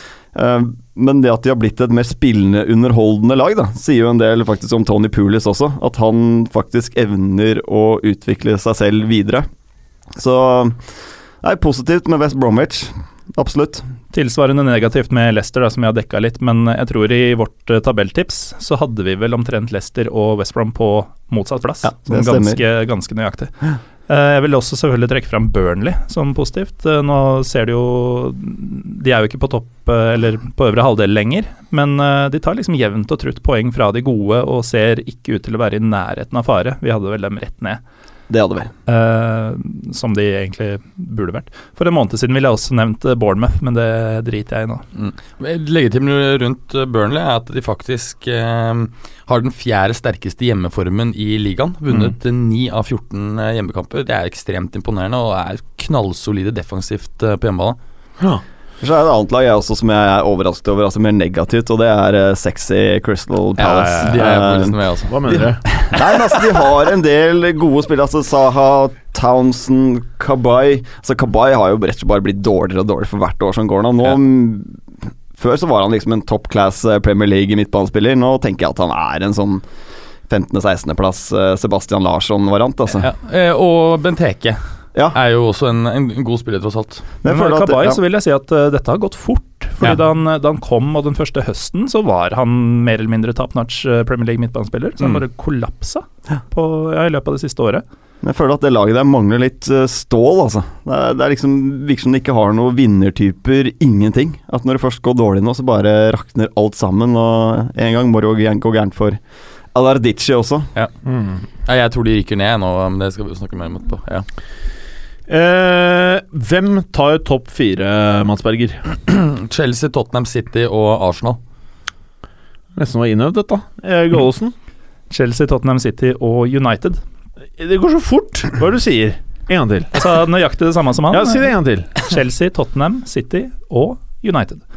Eh, Men det at de har blitt et mer spillende, underholdende lag, da, sier jo en del faktisk om Tony Pulis også. At han faktisk evner å utvikle seg selv videre. Så det er positivt med West Bromwich. Absolutt. Tilsvarende negativt med Leicester, da, som jeg har dekka litt, men jeg tror i vårt eh, tabelltips så hadde vi vel omtrent Leicester og West Brom på motsatt plass. Ja, sånn det stemmer. ganske, ganske nøyaktig. Eh, Jeg vil også selvfølgelig trekke fram Burnley som positivt. Eh, Nå ser du jo De er jo ikke på topp eh, eller på øvre halvdel lenger, men eh, de tar liksom jevnt og trutt poeng fra de gode og ser ikke ut til å være i nærheten av fare. Vi hadde vel dem rett ned. Det hadde vi. Eh, som de egentlig burde vært. For en måned siden ville jeg også nevnt eh, Bournemouth, men det driter jeg i nå. Legetimen Mm. rundt eh, Burnley er at de faktisk eh, har den fjerde sterkeste hjemmeformen i ligaen. Vunnet eh, Mm. 9 av 14 hjemmekamper. Det er ekstremt imponerende og er knallsolide defensivt eh, på hjemmebane. Så er det et annet lag jeg også som jeg er overrasket over, altså mer negativt, og det er eh, sexy Crystal Palace. De er på Eh, listen med, altså. Hva mener dere? Nei, men altså, de har en del gode spillere. Altså Saha, Townsend, Kabay. Altså, Kabay har jo rett og slett bare blitt dårligere og dårligere for hvert år som går nå. nå Før så var han liksom en top class eh, Premier League midtbanespiller. Nå tenker jeg at han er en sånn 15.-16.-plass Sebastian Larsson-variant, altså. Ja. Eh, og Benteke Ja. er jo også en, en god spiller, tross alt. Men jeg Men føler at- Kabay, ja. så vil jeg si at eh, dette har gått fort. Fordi Ja. da, han, da han kom, og den første høsten, så var han mer eller mindre top notch eh, Premier League midtbanespiller. Så han Mm. bare kollapsa på, ja, i løpet av det siste året. Men jeg føler at det laget der mangler litt eh, stål, altså. Det, er, det er liksom, virker som de ikke har noen vinnertyper, ingenting. At når det først går dårlig nå, så bare rakner alt sammen. Og en gang må det jo gæ- gå gærent for Alardici også. Mm. Ja, jeg tror de ryker ned nå, men det skal vi jo snakke mer om etterpå. Ja. Eh, hvem tar topp fire, Mads Berger? Chelsea, Tottenham City og Arsenal. Nesten var innøvd, dette. Eh, Gålåsen. Chelsea, Tottenham City og United. Det går så fort, hva er det du sier? En gang til. Jeg sa nøyaktig det samme som han. Ja, si det en gang til. Chelsea, Tottenham City og United.